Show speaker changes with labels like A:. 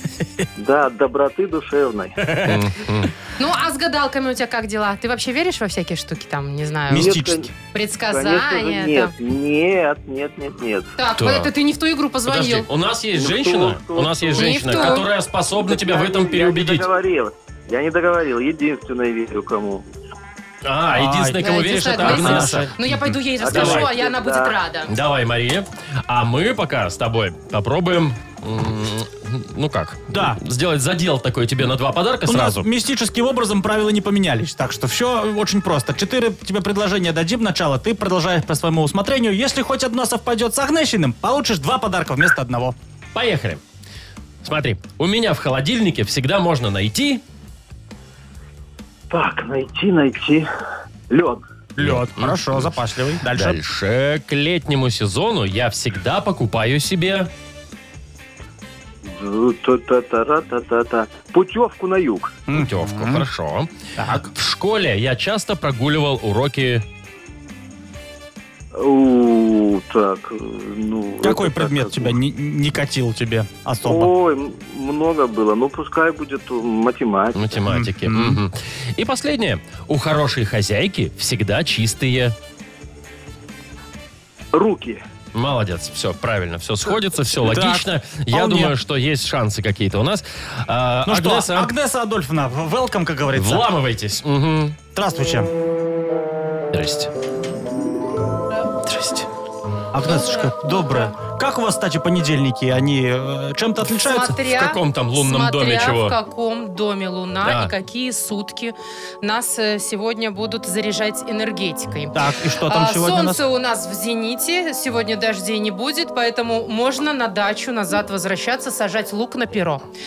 A: Да, от доброты душевной.
B: Ну, а с гадалками у тебя как дела? Ты вообще веришь во всякие штуки там, не знаю,
C: Мистические.
A: Нет,
C: Мистически.
A: Конечно же,
B: предсказания?
A: нет.
B: там?
A: Нет, нет, нет, нет.
B: Так,
D: Да.
B: вот это ты не в ту игру
D: Подожди,
B: позвонил.
D: у нас есть
A: Ну,
D: женщина,
A: кто, кто,
D: у нас есть
B: кто?
D: женщина,
B: Никто.
D: которая способна Ну, тебя в этом
A: Я не
D: переубедить.
A: договорил. Я не договорил. Единственное верю кому.
D: А, единственное, кому
B: Э,
D: веришь,
B: единственная
D: это
B: Агнеса.
D: Агнеса.
B: Ну, я пойду ей
A: А
B: расскажу, а
A: давайте,
B: я она будет
A: да.
B: рада.
D: Давай, Мария. А мы пока с тобой попробуем, м, ну как,
C: Да.
D: сделать задел такой тебе на два подарка
C: У нас
D: сразу.
C: мистическим образом правила не поменялись. Так что все очень просто. Четыре тебе предложения дадим начало, ты продолжаешь по своему усмотрению. Если хоть одно совпадет с Агнесиным, получишь два подарка вместо одного.
D: Поехали. Смотри, у меня в холодильнике всегда можно найти...
A: Так, найти, найти. Лед.
C: Лед. Хорошо, запасливый. Дальше.
D: Дальше. К летнему сезону я всегда покупаю себе...
A: та-та-та-та-та-та. Путевку на юг.
D: Путевку, хорошо. В школе я часто прогуливал уроки...
A: У, Так, ну...
C: Какой
A: это так,
C: предмет
A: как
C: тебя
A: бы.
C: не, не катил тебе особо?
A: Ой, м- много было. Ну, пускай будет э, математика.
D: Математики.
C: Мгм.
D: Мгм. И последнее. У хорошей хозяйки всегда чистые...
A: Руки.
D: Молодец, все правильно, все сходится, все логично. Я
C: вполне.
D: думаю, что есть шансы какие-то у нас. А,
C: Ну что,
D: Агнеса,
C: Агнеса Адольфовна, welcome, как говорится.
D: вламывайтесь. Мгм.
C: Здравствуйте.
D: Здрасте. Здрасте.
C: Агнесочка, доброе. Как у вас, кстати, понедельники? Они э, чем-то отличаются?
D: В каком там лунном
B: смотря
D: доме чего?
B: в каком доме луна
D: Да.
B: и какие сутки нас э, сегодня будут заряжать энергетикой.
C: Так, и что там
B: А,
C: сегодня у нас?
B: солнце у нас в зените, сегодня дождей не будет, поэтому можно на дачу назад возвращаться, сажать лук на перо.